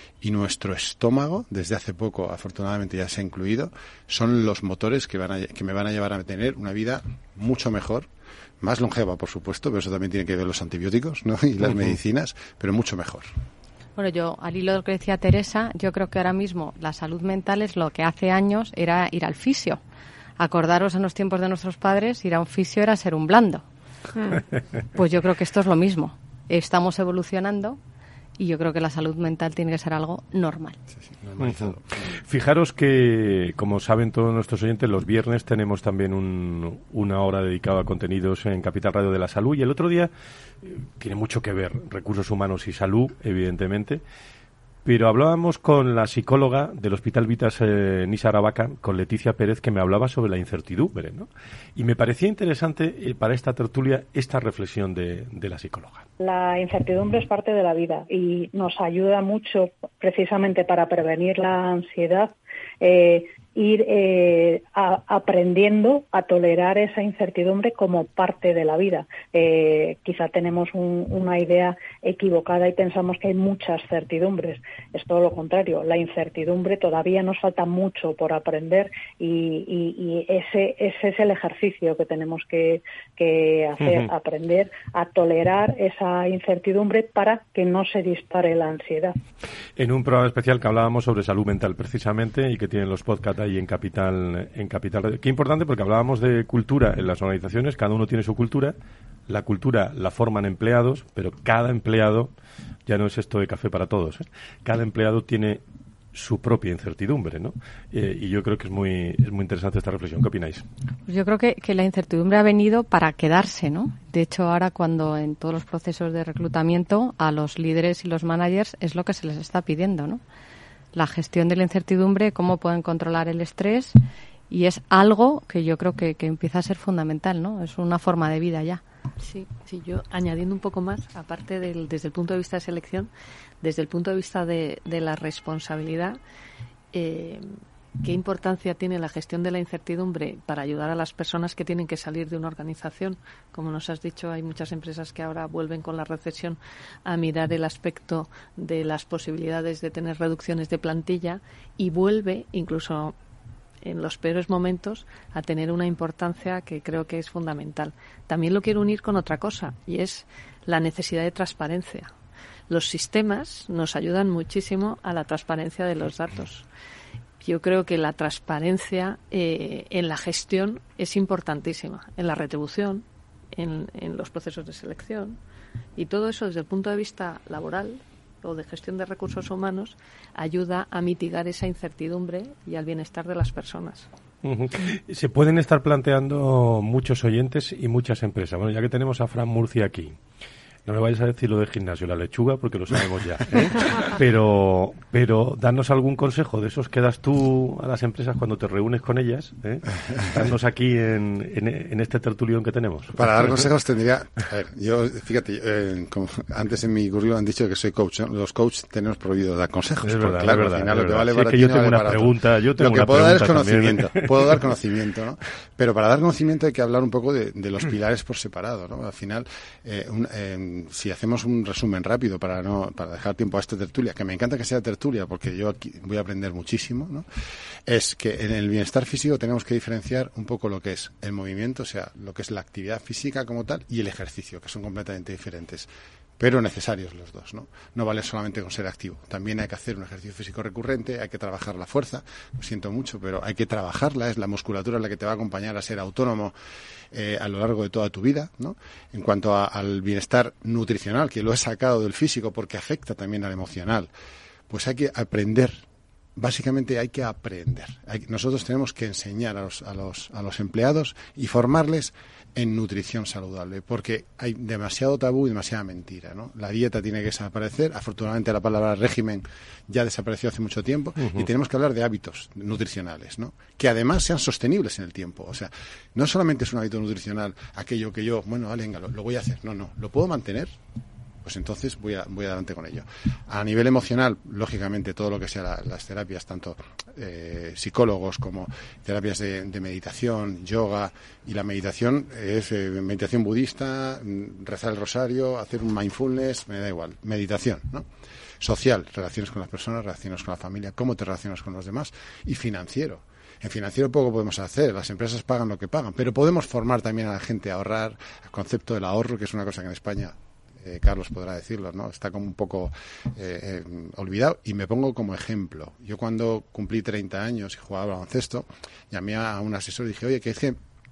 y nuestro estómago, desde hace poco afortunadamente ya se ha incluido, son los motores que, van a, que me van a llevar a tener una vida mucho mejor, más longeva por supuesto, pero eso también tiene que ver los antibióticos ¿no? y las medicinas, pero mucho mejor. Bueno, yo, al hilo de lo que decía Teresa, yo creo que ahora mismo la salud mental es lo que hace años era ir al fisio. Acordaros en los tiempos de nuestros padres, ir a un fisio era ser un blando. Pues yo creo que esto es lo mismo. Estamos evolucionando y yo creo que la salud mental tiene que ser algo normal. Fijaros que, como saben todos nuestros oyentes, los viernes tenemos también una hora dedicada a contenidos en Capital Radio de la Salud y el otro día eh, tiene mucho que ver recursos humanos y salud, evidentemente. Pero hablábamos con la psicóloga del Hospital Vitas eh, Nisa con Leticia Pérez, que me hablaba sobre la incertidumbre, ¿no? Y me parecía interesante eh, para esta tertulia esta reflexión de, de, la psicóloga. La incertidumbre es parte de la vida y nos ayuda mucho precisamente para prevenir la ansiedad. Eh, ir eh, aprendiendo a tolerar esa incertidumbre como parte de la vida. Eh, quizá tenemos una idea equivocada y pensamos que hay muchas certidumbres. Es todo lo contrario. La incertidumbre todavía nos falta mucho por aprender y, ese, ese, es el ejercicio que tenemos que, hacer, aprender a tolerar esa incertidumbre para que no se dispare la ansiedad. En un programa especial que hablábamos sobre salud mental precisamente y que tienen los podcasts y en Capital, en Capital Qué importante porque hablábamos de cultura en las organizaciones, cada uno tiene su cultura, la cultura la forman empleados, pero cada empleado, ya no es esto de café para todos, ¿eh? cada empleado tiene su propia incertidumbre, ¿no? Eh, y yo creo que es muy, es muy interesante esta reflexión. ¿Qué opináis? Pues yo creo que, que, la incertidumbre ha venido para quedarse, ¿no? De hecho, ahora cuando en todos los procesos de reclutamiento a los líderes y los managers es lo que se les está pidiendo, ¿no? La gestión de la incertidumbre, cómo pueden controlar el estrés y es algo que yo creo que, empieza a ser fundamental, ¿no? Es una forma de vida ya. Sí, sí, yo añadiendo un poco más, aparte del, desde el punto de vista de selección, desde el punto de vista de, de la responsabilidad, eh, ¿Qué importancia tiene la gestión de la incertidumbre para ayudar a las personas que tienen que salir de una organización? Como nos has dicho, hay muchas empresas que ahora vuelven con la recesión a mirar el aspecto de las posibilidades de tener reducciones de plantilla y vuelve, incluso en los peores momentos, a tener una importancia que creo que es fundamental. También lo quiero unir con otra cosa y es la necesidad de transparencia. Los sistemas nos ayudan muchísimo a la transparencia de los datos yo creo que la transparencia eh, en la gestión es importantísima, en la retribución, en, los procesos de selección y todo eso desde el punto de vista laboral o de gestión de recursos humanos ayuda a mitigar esa incertidumbre y al bienestar de las personas. Se pueden estar planteando muchos oyentes y muchas empresas. Bueno, ya que tenemos a Fran Murcia aquí, No me vayas a decir lo de gimnasio, la lechuga, porque lo sabemos ya. ¿eh? Pero, pero danos algún consejo de esos que das tú a las empresas cuando te reúnes con ellas. ¿eh? Danos aquí en, en, este tertulión que tenemos. Para dar consejos tendría... A ver, yo, fíjate, eh, antes en mi currículum han dicho que soy coach. Los coaches tenemos prohibido dar consejos. Es verdad, claro, al final lo que vale para ti yo tengo una pregunta, yo tengo Lo que puedo dar es conocimiento. Puedo dar conocimiento, ¿no? Pero para dar conocimiento hay que hablar un poco de, de los pilares por separado, ¿no? Al final, eh, un, eh, si hacemos un resumen rápido para no para dejar tiempo a esta tertulia, que me encanta que sea tertulia porque yo aquí voy a aprender muchísimo, ¿no? es que en el bienestar físico tenemos que diferenciar un poco lo que es el movimiento, o sea, lo que es la actividad física como tal, y el ejercicio, que son completamente diferentes pero necesarios los dos, ¿no? No vale solamente con ser activo. También hay que hacer un ejercicio físico recurrente, hay que trabajar la fuerza, lo siento mucho, pero hay que trabajarla, es la musculatura la que te va a acompañar a ser autónomo eh, a lo largo de toda tu vida, ¿no? En cuanto al bienestar nutricional, que lo he sacado del físico porque afecta también al emocional, pues hay que aprender básicamente hay que aprender. nosotros tenemos que enseñar a los, a, los, a los empleados y formarles en nutrición saludable, porque hay demasiado tabú y demasiada mentira. ¿no? La dieta tiene que desaparecer. Afortunadamente la palabra régimen ya desapareció hace mucho tiempo y tenemos que hablar de hábitos nutricionales, ¿no? que además sean sostenibles en el tiempo. O sea, no solamente es un hábito nutricional aquello que yo, bueno, vale, venga, lo voy a hacer. No, no, lo puedo mantener pues entonces voy, a, voy adelante con ello. A nivel emocional, lógicamente, todo lo que sea las terapias, tanto eh, psicólogos como terapias de, meditación, yoga, y la meditación es eh, meditación budista, mm, rezar el rosario, hacer un mindfulness, me da igual, meditación, ¿no? Social, relaciones con las personas, relaciones con la familia, cómo te relacionas con los demás, y financiero. En financiero poco podemos hacer, las empresas pagan lo que pagan, pero podemos formar también a la gente a ahorrar, el concepto del ahorro, que es una cosa que en España eh, Carlos podrá decirlo, ¿no? Está como un poco eh, eh, olvidado. Y me pongo como ejemplo. Yo cuando cumplí 30 años y jugaba baloncesto, llamé a un asesor y dije, oye, que es que